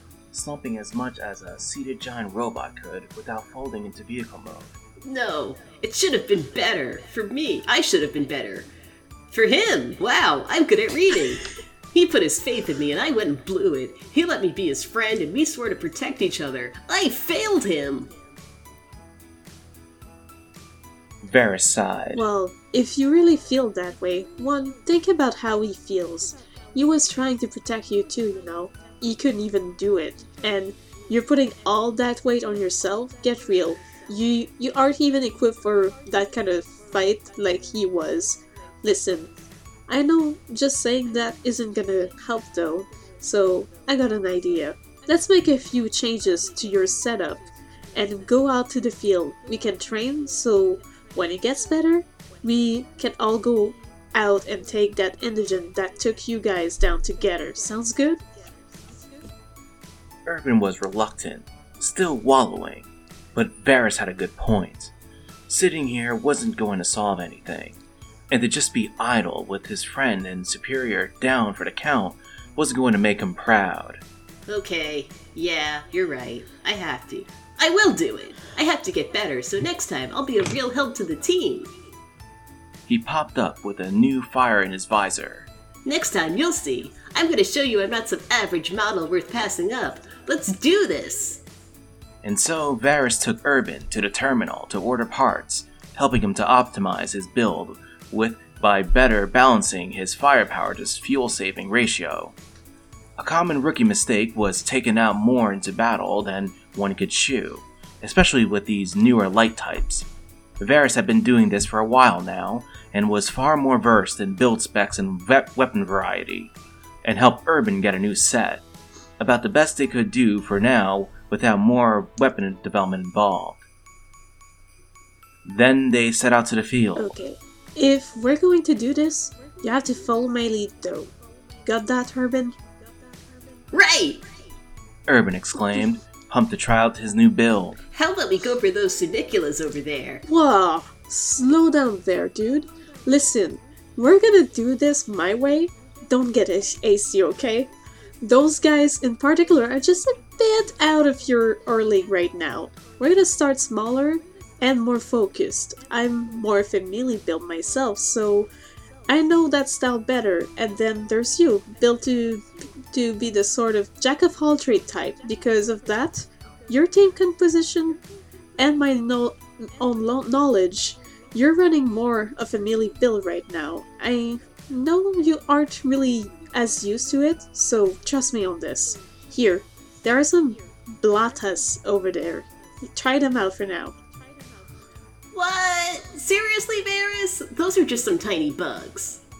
slumping as much as a seated giant robot could without folding into vehicle mode. No, it should have been better. For me, I should have been better. For him, wow, I'm good at reading. He put his faith in me and I went and blew it. He let me be his friend and we swore to protect each other. I failed him. Varys sighed. Well, if you really feel that way, one, think about how he feels. He was trying to protect you too, you know. He couldn't even do it. And you're putting all that weight on yourself? Get real. You you aren't even equipped for that kind of fight like he was. Listen, I know just saying that isn't gonna help though, so I got an idea. Let's make a few changes to your setup and go out to the field. We can train so when it gets better, we can all go out and take that indigen that took you guys down together. Sounds good? Urban was reluctant, still wallowing, but Varys had a good point. Sitting here wasn't going to solve anything, and to just be idle with his friend and superior down for the count wasn't going to make him proud. Okay, yeah, you're right. I have to. I will do it. I have to get better, so next time I'll be a real help to the team. He popped up with a new fire in his visor. Next time you'll see. I'm gonna show you I'm not some average model worth passing up. Let's do this! And so Varys took Urban to the terminal to order parts, helping him to optimize his build with by better balancing his firepower to fuel saving ratio. A common rookie mistake was taking out more into battle than one could chew, especially with these newer light types. Varys had been doing this for a while now, and was far more versed in build specs and ve- weapon variety, and helped Urban get a new set about the best they could do for now without more weapon development involved. Then they set out to the field. Okay. If we're going to do this, you have to follow my lead though. Got that, Urban? Right! Urban exclaimed, pumped to try out his new build. How about we go for those suniculas over there? Whoa! Slow down there, dude. Listen, we're gonna do this my way. Don't get a- AC, okay? Those guys in particular are just a bit out of your our league right now. We're gonna start smaller and more focused. I'm more of a melee build myself, so I know that style better. And then there's you, built to to be the sort of jack of all trade type. Because of that, your team composition and my no- own lo- knowledge, you're running more of a melee build right now. I know you aren't really as used to it, so trust me on this. Here, there are some blatas over there. Try them out for now. What? Seriously, Varys? Those are just some tiny bugs.